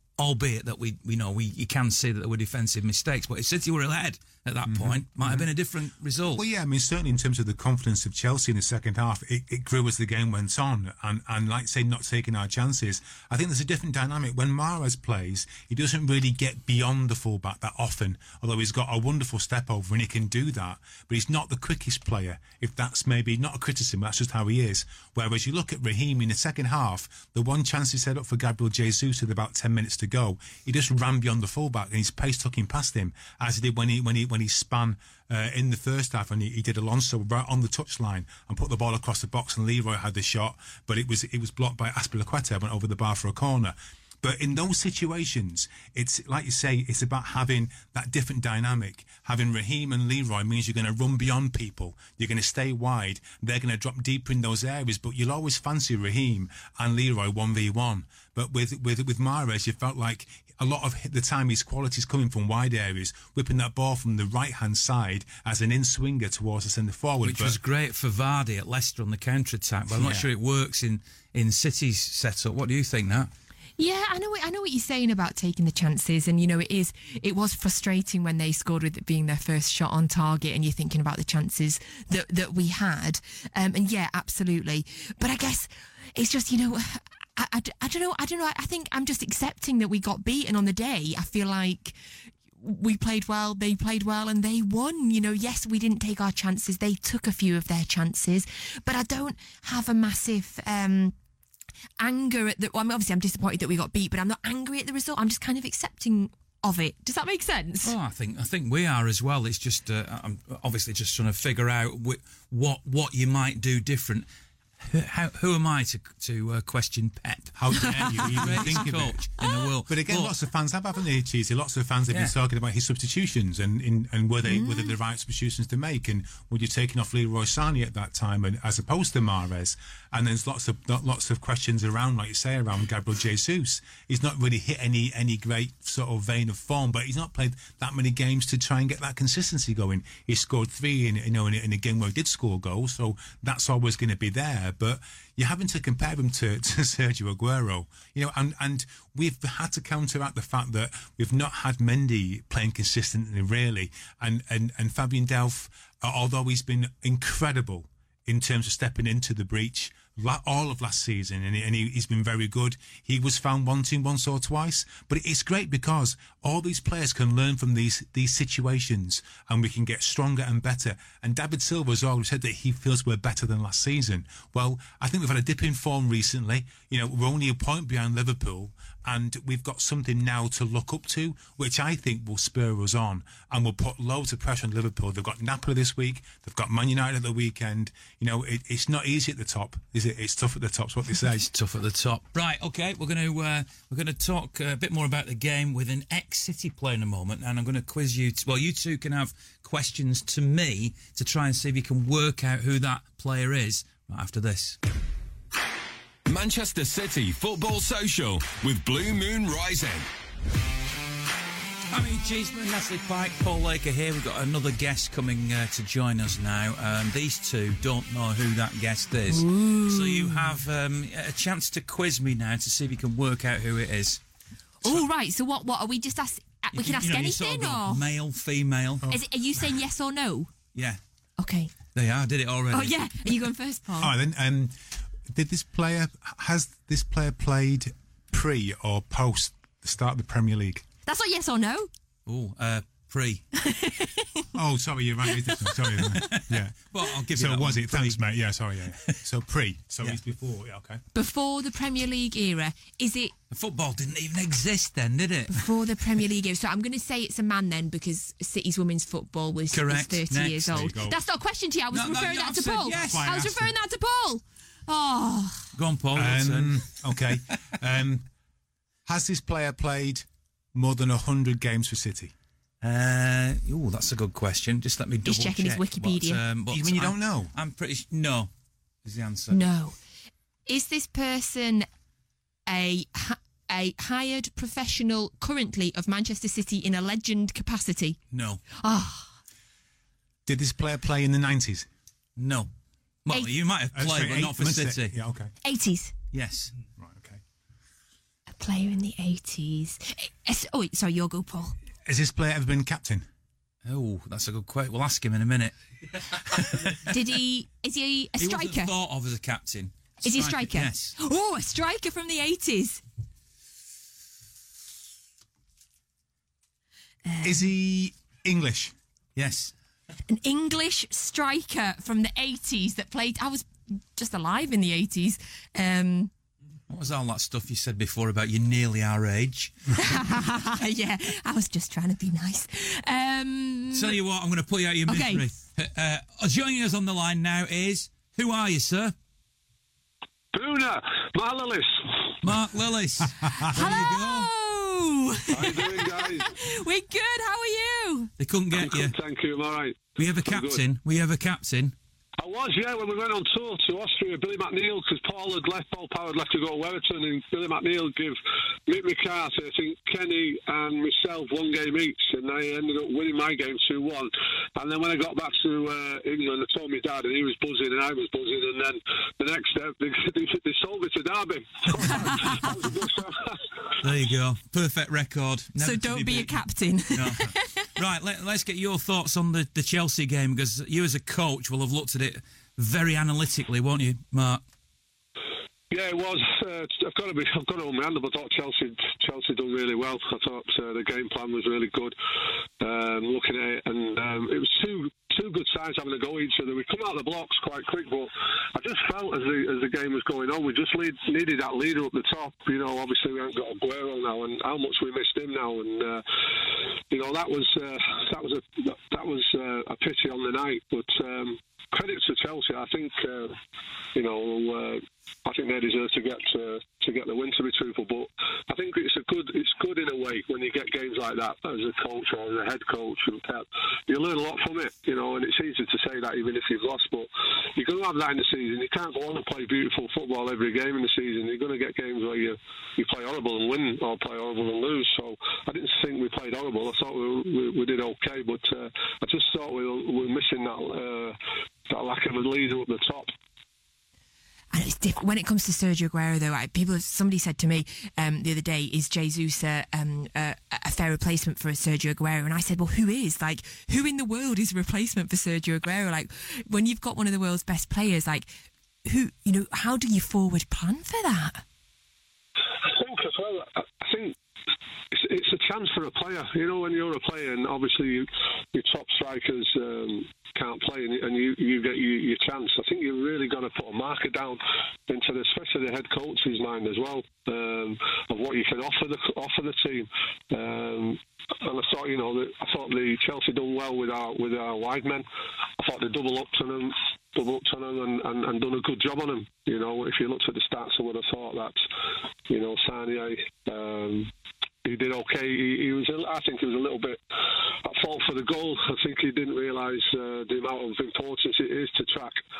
albeit that we we know we you can see that there were defensive mistakes. But if City were ahead at that mm-hmm. point, might mm-hmm. have been a different result. Well, yeah, I mean certainly in terms of the confidence of Chelsea in the second half, it, it grew as the game went on, and and like say not taking our chances. I think there's a different dynamic when Mahrez plays. He doesn't really get beyond the fullback that often, although he's got a wonderful step over and he can do that. But he's not the quickest player. If that's maybe not a criticism, that's just how he is. Whereas you look at Raheem in the second half, the one chance he set up for Gabriel Jesus with about ten minutes to go, he just ran beyond the fullback and his pace took him past him, as he did when he when he when he span uh, in the first half and he, he, did Alonso right on the touchline and put the ball across the box and Leroy had the shot, but it was it was blocked by Azpilicueta went over the bar for a corner. But in those situations, it's like you say, it's about having that different dynamic. Having Raheem and Leroy means you're going to run beyond people. You're going to stay wide. They're going to drop deeper in those areas, but you'll always fancy Raheem and Leroy 1v1. But with, with, with Mahrez, you felt like a lot of the time his quality is coming from wide areas, whipping that ball from the right hand side as an in swinger towards us in the centre forward. Which but, was great for Vardy at Leicester on the counter attack, but I'm yeah. not sure it works in, in City's setup. What do you think, Nat? Yeah, I know. I know what you're saying about taking the chances, and you know it is. It was frustrating when they scored with it being their first shot on target, and you're thinking about the chances that that we had. Um, and yeah, absolutely. But I guess it's just you know. I, I, I don't know. I don't know. I think I'm just accepting that we got beaten on the day. I feel like we played well, they played well, and they won. You know, yes, we didn't take our chances. They took a few of their chances, but I don't have a massive. Um, anger at the. Well, I mean, obviously, I'm disappointed that we got beat, but I'm not angry at the result. I'm just kind of accepting of it. Does that make sense? Oh, I think I think we are as well. It's just uh, I'm obviously just trying to figure out wh- what what you might do different how, who am I to to uh, question Pep? How dare you even think of coach it? in the world? But again, but, lots of fans have, haven't they, Cheesy? Lots of fans have yeah. been talking about his substitutions and in, and were they mm. were they the right substitutions to make? And were you taking off Leroy Sané at that time, and as opposed to Mahrez? And there's lots of lots of questions around, like you say, around Gabriel Jesus. He's not really hit any any great sort of vein of form, but he's not played that many games to try and get that consistency going. He scored three in you know in, in a game where he did score goals, so that's always going to be there but you're having to compare him to, to Sergio Aguero, you know, and, and we've had to counteract the fact that we've not had Mendy playing consistently, really, and and and Fabian Delph, although he's been incredible in terms of stepping into the breach all of last season, and, he, and he, has been very good. He was found wanting once or twice, but it's great because all these players can learn from these these situations, and we can get stronger and better. And David Silva has always said that he feels we're better than last season. Well, I think we've had a dip in form recently. You know, we're only a point behind Liverpool, and we've got something now to look up to, which I think will spur us on and will put loads of pressure on Liverpool. They've got Napoli this week, they've got Man United at the weekend. You know, it, it's not easy at the top, is it? It's tough at the top. What they say. it's tough at the top. Right. Okay. We're going to uh, we're going to talk a bit more about the game with an ex-City player in a moment, and I'm going to quiz you. T- well, you two can have questions to me to try and see if you can work out who that player is. Right after this. Manchester City Football Social with Blue Moon Rising. I mean, geez, Natalie Pike, Paul Lake here. We've got another guest coming uh, to join us now. Um, these two don't know who that guest is. So you have um, a chance to quiz me now to see if you can work out who it is. Oh, right. So what? What are we just ask? uh, We You can ask you know, anything, sort of or male, female. is it, are you saying yes or no? Yeah, Okay. they are. I did it already. Oh yeah. Are you going first, Paul? All right, then. Um, did this player has this player played pre or post the start of the Premier League? That's not yes or no. Oh, uh, pre. Oh, sorry, you're right. isn't? Sorry, yeah. Well, I'll give you So that was one. it? Thanks, mate. Yeah, sorry. Yeah. So pre. So Yeah. he's before. Yeah, okay. Before the Premier League era, is it Football didn't even exist then, did it? before the Premier League era? So I'm going to say it's a man then because City's women's football was, was Correct. 30 Next. years old. That's not a question to you. I was No, no, referring you that to Paul. yes. I I was referring it. that to Paul. Oh, Go on, Paul. Um, okay. Um, has this player played more than hundred games for City? Uh, oh, that's a good question. Just let me double check. He's checking his Wikipedia. What, um, what Even you I- don't know? I'm pretty s- no. Is the answer? no. Is this person a hi- a hired professional currently of Manchester City in a legend capacity? No. Ah, Did this player play in the nineties? No. Well, Eight- you might have played, but not for City. Yeah. Okay. 80s. Yes. Right. Okay. A player in the 80s. Eh, Oh, wait, sorry, your go, Paul. Has this player ever been captain? Oh, that's a good question. We'll ask him in a minute. Did he? Is he a He striker? wasn't thought of as a captain. Is he a striker? Yes. Oh, a striker from the 80s. Is he English? Yes. An English striker from the 80s that played. I was just alive in the 80s. Um, What was all that stuff you said before about you're nearly our age? yeah, I was just trying to be nice. Um, Tell you what, I'm going to put you out your Okay. misery. Uh, uh, joining us on the line now is who are you, sir? Boona, Mark Lillis. Mark Lillis. hello. How you doing, guys? We're good. How are you? They couldn't get you. Good, thank you. I'm all right. We have a I'm good. captain. We have a captain. I was, yeah, when we went on tour to Austria, Billy McNeill, because Paul had left, Paul Power had left to go to Everton, and Billy McNeill gave Mick McCarthy, I think Kenny and myself one game each, and I ended up winning my game 2 1. And then when I got back to uh, England, I told my dad, and he was buzzing, and I was buzzing, and then the next step, they, they, they sold me to Derby. That was a good start. There you go. Perfect record. Never so don't be a captain. No. Right, let, us get your thoughts on the, the Chelsea game because you, as a coach, will have looked at it very analytically, won't you, Mark? Yeah, it was. Uh, I've got to be. I've got to hand up. I thought Chelsea Chelsea done really well. I thought uh, the game plan was really good. Um, looking at it, and um, it was two two good sides having a go at each other. We come out of the blocks quite quick, but I just felt as the as the game was going on, we just lead, needed that leader up the top. You know, obviously we haven't got Aguero now, and how much we missed him now, and uh, you know that was uh, that was a that was uh, a pity on the night, but. Um, credit to Chelsea. I think uh, you know uh, I think they deserve to get uh, to get the win. To be truthful, but I think it's a good it's good in a way when you get games like that as a coach or as a head coach and Pep. You learn a lot from it, you know, and it's easy to say that even if you've lost, but you're going to have that in the season. You can't go on and play beautiful football every game in the season. You're going to get games where you you play horrible and win or play horrible and lose. So I didn't think we played horrible. I thought we, we, we did okay, but uh, I just thought we were, we were missing that. Uh, that lack of a leader up the top. And it's different when it comes to Sergio Aguero, though. People, somebody said to me um, the other day, "Is Jesus a, um, a, a fair replacement for Sergio Aguero?" And I said, "Well, who is? Like, who in the world is a replacement for Sergio Aguero? Like, when you've got one of the world's best players, like, who? You know, how do you forward plan for that?" I think as well. I think it's, it's a chance for a player. You know, when you're a player, and obviously you, your top strikers um, can't play, and, and you, you get your, your chance. I think you've really got to put a marker down into the, especially the head coach's mind as well, um, of what you can offer the offer the team. Um, and I thought, you know, I thought the Chelsea done well with our with our wide men. I thought they double up to them, double up to them, and, and, and done a good job on them. You know, if you looked at the stats, I would have thought that, you know, Sané. Um, he did okay. He, he was, I think, he was a little bit at fault for the goal. I think he didn't realise uh, the amount of importance it is to track